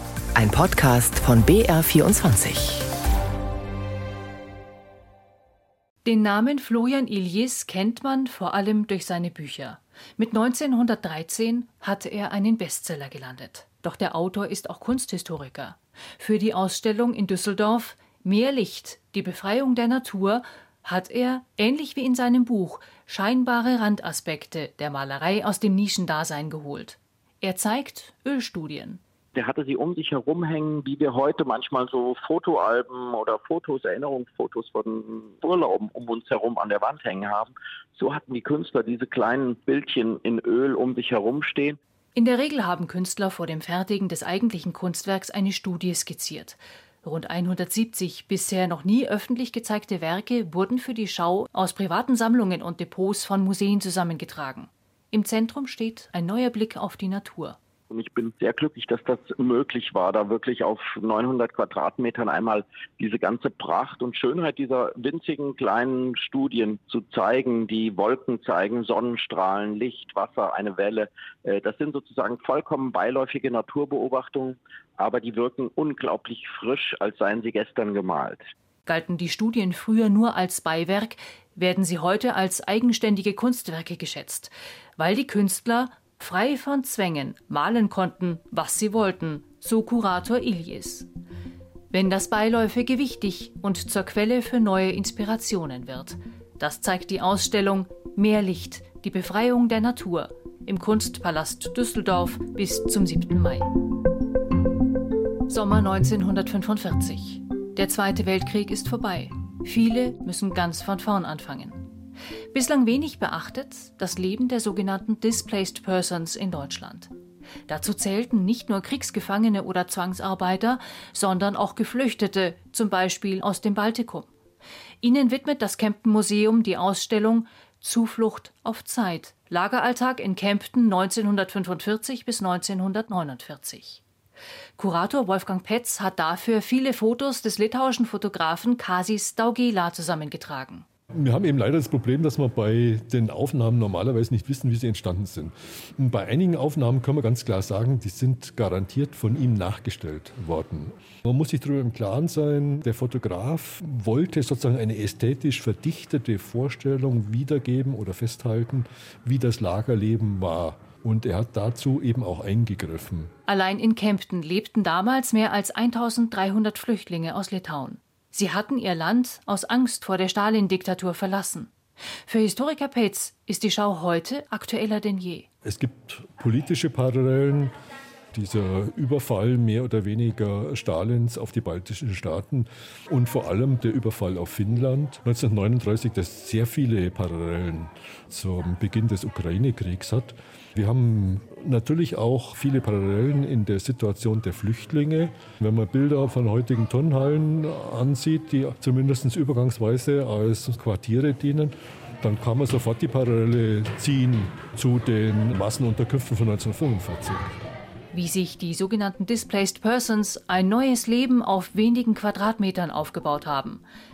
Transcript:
Ein Podcast von BR24. Den Namen Florian Illies kennt man vor allem durch seine Bücher. Mit 1913 hatte er einen Bestseller gelandet. Doch der Autor ist auch Kunsthistoriker. Für die Ausstellung in Düsseldorf Mehr Licht, die Befreiung der Natur hat er, ähnlich wie in seinem Buch, scheinbare Randaspekte der Malerei aus dem Nischendasein geholt. Er zeigt Ölstudien. Der hatte sie um sich herum hängen, wie wir heute manchmal so Fotoalben oder Fotos, Erinnerungsfotos von Urlauben um uns herum an der Wand hängen haben. So hatten die Künstler diese kleinen Bildchen in Öl um sich herum stehen. In der Regel haben Künstler vor dem Fertigen des eigentlichen Kunstwerks eine Studie skizziert. Rund 170 bisher noch nie öffentlich gezeigte Werke wurden für die Schau aus privaten Sammlungen und Depots von Museen zusammengetragen. Im Zentrum steht ein neuer Blick auf die Natur. Und ich bin sehr glücklich, dass das möglich war, da wirklich auf 900 Quadratmetern einmal diese ganze Pracht und Schönheit dieser winzigen kleinen Studien zu zeigen, die Wolken zeigen, Sonnenstrahlen, Licht, Wasser, eine Welle. Äh, das sind sozusagen vollkommen beiläufige Naturbeobachtungen, aber die wirken unglaublich frisch, als seien sie gestern gemalt. Galten die Studien früher nur als Beiwerk, werden sie heute als eigenständige Kunstwerke geschätzt, weil die Künstler frei von Zwängen malen konnten, was sie wollten, so Kurator Ilyes. Wenn das Beiläufige wichtig und zur Quelle für neue Inspirationen wird. Das zeigt die Ausstellung Mehr Licht, die Befreiung der Natur im Kunstpalast Düsseldorf bis zum 7. Mai. Sommer 1945. Der Zweite Weltkrieg ist vorbei. Viele müssen ganz von vorn anfangen. Bislang wenig beachtet das Leben der sogenannten Displaced Persons in Deutschland. Dazu zählten nicht nur Kriegsgefangene oder Zwangsarbeiter, sondern auch Geflüchtete, zum Beispiel aus dem Baltikum. Ihnen widmet das Kempten Museum die Ausstellung Zuflucht auf Zeit. Lageralltag in Kempten 1945 bis 1949. Kurator Wolfgang Petz hat dafür viele Fotos des litauischen Fotografen Kasis Daugela zusammengetragen. Wir haben eben leider das Problem, dass wir bei den Aufnahmen normalerweise nicht wissen, wie sie entstanden sind. Und bei einigen Aufnahmen können wir ganz klar sagen, die sind garantiert von ihm nachgestellt worden. Man muss sich darüber im Klaren sein, der Fotograf wollte sozusagen eine ästhetisch verdichtete Vorstellung wiedergeben oder festhalten, wie das Lagerleben war. Und er hat dazu eben auch eingegriffen. Allein in Kempten lebten damals mehr als 1300 Flüchtlinge aus Litauen. Sie hatten ihr Land aus Angst vor der Stalin-Diktatur verlassen. Für Historiker Petz ist die Schau heute aktueller denn je. Es gibt politische Parallelen. Dieser Überfall mehr oder weniger Stalins auf die baltischen Staaten und vor allem der Überfall auf Finnland 1939, das sehr viele Parallelen zum Beginn des Ukraine-Kriegs hat. Wir haben natürlich auch viele Parallelen in der Situation der Flüchtlinge. Wenn man Bilder von heutigen Turnhallen ansieht, die zumindest übergangsweise als Quartiere dienen, dann kann man sofort die Parallele ziehen zu den Massenunterkünften von 1945. Wie sich die sogenannten Displaced Persons ein neues Leben auf wenigen Quadratmetern aufgebaut haben.